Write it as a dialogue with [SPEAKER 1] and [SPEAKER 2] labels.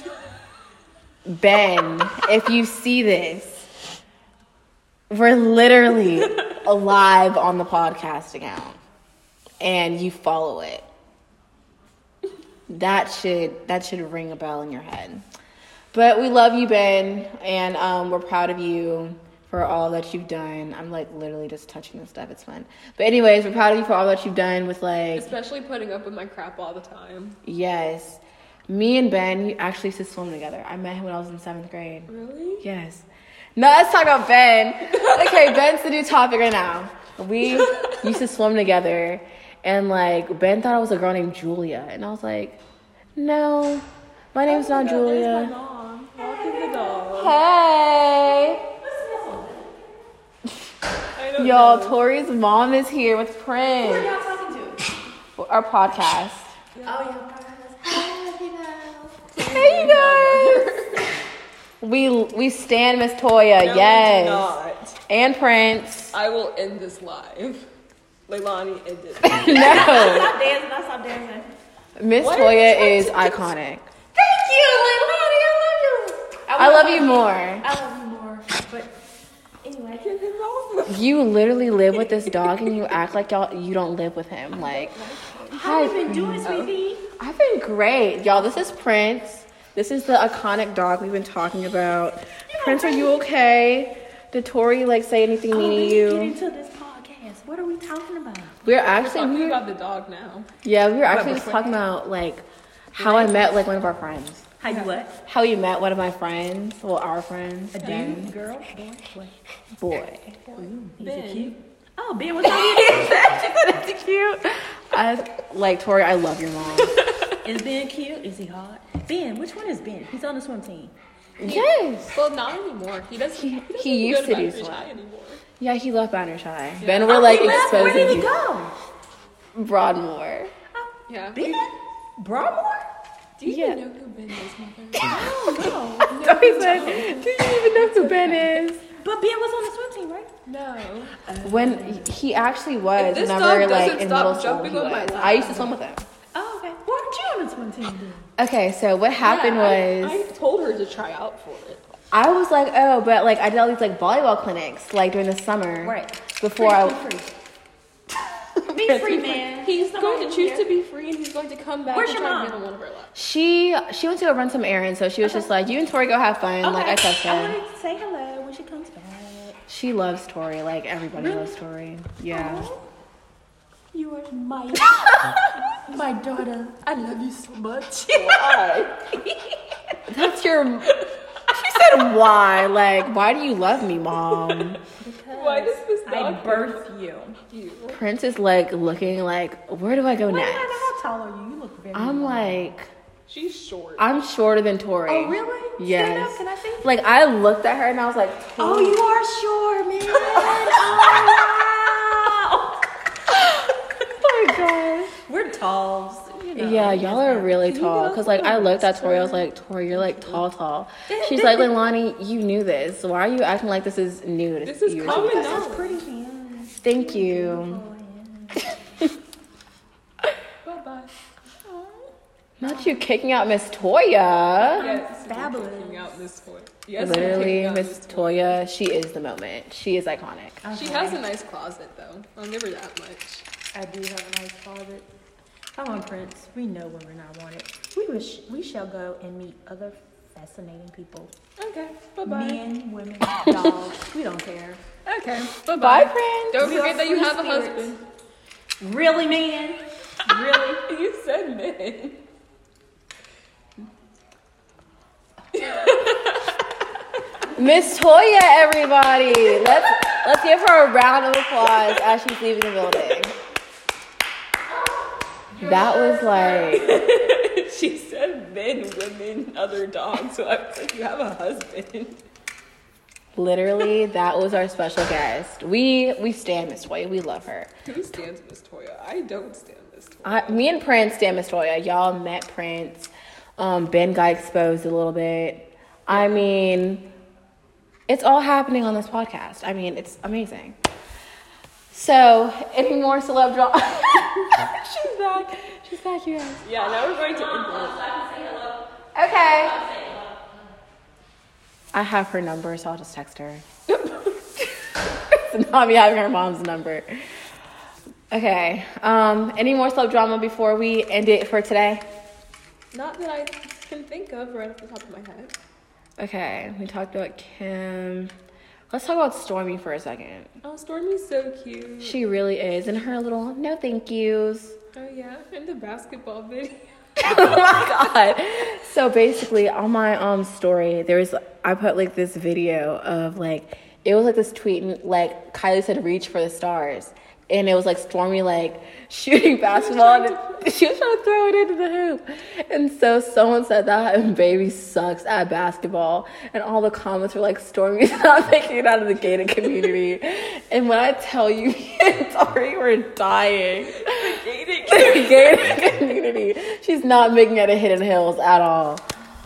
[SPEAKER 1] ben, if you see this, we're literally alive on the podcast account and you follow it. That should that should ring a bell in your head. But we love you, Ben, and um, we're proud of you for all that you've done. I'm like literally just touching this stuff. It's fun. But anyways, we're proud of you for all that you've done with like
[SPEAKER 2] Especially putting up with my crap all the time.
[SPEAKER 1] Yes. Me and Ben we actually used to swim together. I met him when I was in seventh grade.
[SPEAKER 2] Really?
[SPEAKER 1] Yes. No, let's talk about Ben. Okay, Ben's the new topic right now. We used to swim together, and like Ben thought I was a girl named Julia, and I was like, no, my name's not
[SPEAKER 2] Yeah, there's Oh my
[SPEAKER 1] Julia.
[SPEAKER 2] mom walking the dog.
[SPEAKER 1] Hey,
[SPEAKER 2] I don't
[SPEAKER 1] y'all,
[SPEAKER 2] know.
[SPEAKER 1] Tori's mom is here with Prince,
[SPEAKER 3] y'all talking to?
[SPEAKER 1] for our podcast.
[SPEAKER 3] Oh, yeah.
[SPEAKER 1] Hey, you guys. We we stand Miss Toya.
[SPEAKER 2] No, we do
[SPEAKER 1] yes.
[SPEAKER 2] not.
[SPEAKER 1] And Prince.
[SPEAKER 2] I will end this live. Leilani ended.
[SPEAKER 1] No.
[SPEAKER 3] Stop dancing. I stop dancing.
[SPEAKER 1] Miss
[SPEAKER 2] What?
[SPEAKER 1] Toya is iconic.
[SPEAKER 3] Thank you, Leilani. I love you.
[SPEAKER 1] I love you more.
[SPEAKER 3] I love you more. But anyway,
[SPEAKER 1] You literally live with this dog and you act like y'all you don't live with him. Like
[SPEAKER 3] how you been doing, sweetie?
[SPEAKER 1] I've been great. Y'all, this is Prince. This is the iconic dog we've been talking about. Prince, are you okay? Did Tori like say anything
[SPEAKER 3] Oh,
[SPEAKER 1] mean
[SPEAKER 3] we
[SPEAKER 1] to
[SPEAKER 3] should get
[SPEAKER 1] you?
[SPEAKER 3] into this podcast. What are we talking about?
[SPEAKER 1] We're actually
[SPEAKER 2] Talking
[SPEAKER 1] we were,
[SPEAKER 2] about the dog now.
[SPEAKER 1] yeah, we were actually just talking about like how I met like one of our friends.
[SPEAKER 3] How you what?
[SPEAKER 1] How you met one of my friends, well our friends, Ben,
[SPEAKER 3] Girl, boy, what?
[SPEAKER 1] boy.
[SPEAKER 2] Ben,
[SPEAKER 3] Oh, Ben was on
[SPEAKER 1] That's cute. I like Tori. I love your mom.
[SPEAKER 3] Is Ben cute? Is he hot? Ben, which one is Ben? He's on the swim team.
[SPEAKER 1] yes.
[SPEAKER 2] well, not anymore. He doesn't. He, doesn't
[SPEAKER 1] he
[SPEAKER 2] go
[SPEAKER 1] used to do
[SPEAKER 2] Boundary
[SPEAKER 1] swag.
[SPEAKER 2] High anymore.
[SPEAKER 1] Yeah, he left Boundary High. Ben, we're like
[SPEAKER 3] Oh, He left. Where
[SPEAKER 1] exposing
[SPEAKER 3] did he
[SPEAKER 1] you.
[SPEAKER 3] go?
[SPEAKER 1] Broadmoor.
[SPEAKER 3] Oh,
[SPEAKER 2] Yeah.
[SPEAKER 3] Ben? Broadmoor?
[SPEAKER 2] Do you
[SPEAKER 1] Yeah.
[SPEAKER 2] even know who Ben is, mother?
[SPEAKER 3] Oh, no.
[SPEAKER 1] Tori said, "Do you even know who Ben is?"
[SPEAKER 3] But Ben was on the swim team, right?
[SPEAKER 2] no.
[SPEAKER 1] When he actually was,
[SPEAKER 2] If this
[SPEAKER 1] whenever
[SPEAKER 2] dog doesn't
[SPEAKER 1] like in
[SPEAKER 2] stop
[SPEAKER 1] middle school,
[SPEAKER 2] jumping
[SPEAKER 1] he
[SPEAKER 2] on my
[SPEAKER 1] was.
[SPEAKER 2] lap.
[SPEAKER 1] I used to swim with him.
[SPEAKER 3] Oh, okay. Why aren't you on the swim team then?
[SPEAKER 1] Okay, so what happened
[SPEAKER 2] Yeah,
[SPEAKER 1] was
[SPEAKER 2] I, I told her to try out for it.
[SPEAKER 1] I was like, oh, but like I did all these like volleyball clinics like during the summer,
[SPEAKER 3] Right.
[SPEAKER 1] Before I
[SPEAKER 3] Free, free. Be free, man.
[SPEAKER 2] He's
[SPEAKER 3] Somebody
[SPEAKER 2] going to
[SPEAKER 3] who
[SPEAKER 2] choose
[SPEAKER 3] cares.
[SPEAKER 2] to be free, and he's going to come back
[SPEAKER 3] Where's
[SPEAKER 2] and
[SPEAKER 3] your
[SPEAKER 2] try
[SPEAKER 3] mom?
[SPEAKER 2] to get on one of our laps.
[SPEAKER 1] she she went to go run some errands, so she was just like, you and Tori go have fun, like I trust
[SPEAKER 3] I
[SPEAKER 1] her.
[SPEAKER 3] want to say hello when she comes back.
[SPEAKER 1] She loves Tori, like everybody loves Tori. Yeah.
[SPEAKER 3] Aw. You are my my daughter. Oh, I love you so much.
[SPEAKER 1] That's your. She said And why? Like, why do you love me, mom?
[SPEAKER 2] Why does this
[SPEAKER 3] I
[SPEAKER 2] dog
[SPEAKER 3] birth you.
[SPEAKER 2] you?
[SPEAKER 1] Prince is like looking like, where do I go
[SPEAKER 3] Wait, Nana,
[SPEAKER 1] next?
[SPEAKER 3] how tall are you? You look very.
[SPEAKER 1] I'm like,
[SPEAKER 2] She's short.
[SPEAKER 1] I'm shorter than Tori.
[SPEAKER 3] Oh really? Stand
[SPEAKER 1] Yes.
[SPEAKER 3] up. Can I see?
[SPEAKER 1] Like I looked at her and I was like,
[SPEAKER 3] Oh, you are sure, man. Oh
[SPEAKER 1] oh my gosh.
[SPEAKER 3] wow. We're talls. You know.
[SPEAKER 1] Yeah, y'all are really
[SPEAKER 3] Can you
[SPEAKER 1] tall.
[SPEAKER 3] go
[SPEAKER 1] Cause like I
[SPEAKER 3] over
[SPEAKER 1] looked at Tori, I was like, Tori, you're like tall, tall.
[SPEAKER 3] That-
[SPEAKER 1] She's
[SPEAKER 3] that-
[SPEAKER 1] like, Leilani, you knew this. Why are you acting like this is new?
[SPEAKER 2] This is
[SPEAKER 1] you.
[SPEAKER 2] common
[SPEAKER 3] That's
[SPEAKER 2] knowledge.
[SPEAKER 3] pretty hands.
[SPEAKER 1] Thank you.
[SPEAKER 2] Bye bye.
[SPEAKER 1] Not you kicking out Miss Toya.
[SPEAKER 2] Yes, we're
[SPEAKER 3] fabulous.
[SPEAKER 2] kicking out this toy. Yes, we're kicking
[SPEAKER 1] Literally,
[SPEAKER 2] out
[SPEAKER 1] Miss
[SPEAKER 2] this toy.
[SPEAKER 1] Toya, she is the moment. She is iconic.
[SPEAKER 2] She has a nice closet though. I'll give her that much.
[SPEAKER 3] I do have a nice closet. Come on, Prince. We know when we're not wanted. We wish we shall go and meet other fascinating people.
[SPEAKER 2] Okay. Bye bye.
[SPEAKER 3] Men, women, dogs. We don't care.
[SPEAKER 2] Okay. Bye
[SPEAKER 1] Bye,
[SPEAKER 2] bye.
[SPEAKER 1] friend.
[SPEAKER 2] Don't
[SPEAKER 3] We
[SPEAKER 2] forget
[SPEAKER 3] are
[SPEAKER 2] that you
[SPEAKER 3] free
[SPEAKER 2] have a
[SPEAKER 3] spirits.
[SPEAKER 2] husband.
[SPEAKER 3] Really, man? Really?
[SPEAKER 2] You said men.
[SPEAKER 1] Miss Toya, everybody. Let's let's give her a round of applause as she's leaving the building. That was like
[SPEAKER 2] she said men, women, other dogs. So I was like, you have a husband.
[SPEAKER 1] literally that was our special guest. We we stand Miss Toya. We love her.
[SPEAKER 2] Who stands Miss Toya? I don't stand Miss Toya.
[SPEAKER 1] I, me and Prince stand Miss Toya. Y'all met Prince. Um, ben got exposed a little bit. I mean, it's all happening on this podcast. I mean, it's amazing. So, any more celeb drama? She's back. She's back, you guys.
[SPEAKER 2] Yeah, now we're going to England.
[SPEAKER 1] Okay. I have her number, so I'll just text her. it's not me having her mom's number. Okay. Um, any more slow drama before we end it for today?
[SPEAKER 2] Not that I can think of right off the top of my head.
[SPEAKER 1] Okay. We talked about Kim. Let's talk about Stormy for a second.
[SPEAKER 2] Oh, Stormy's so cute.
[SPEAKER 1] She really is, and her little no thank yous.
[SPEAKER 2] Oh yeah, and the basketball video.
[SPEAKER 1] oh my god. So basically on my um story there was I put like this video of like it was like this tweet and like Kylie said reach for the stars and it was like Stormy like shooting basketball and she was trying to throw it into the hoop. And so someone said that and baby sucks at basketball and all the comments were like Stormy's not making it out of the gated community. and when I tell you me and Tori were dying the gated community. She's not making it a hidden hills at all.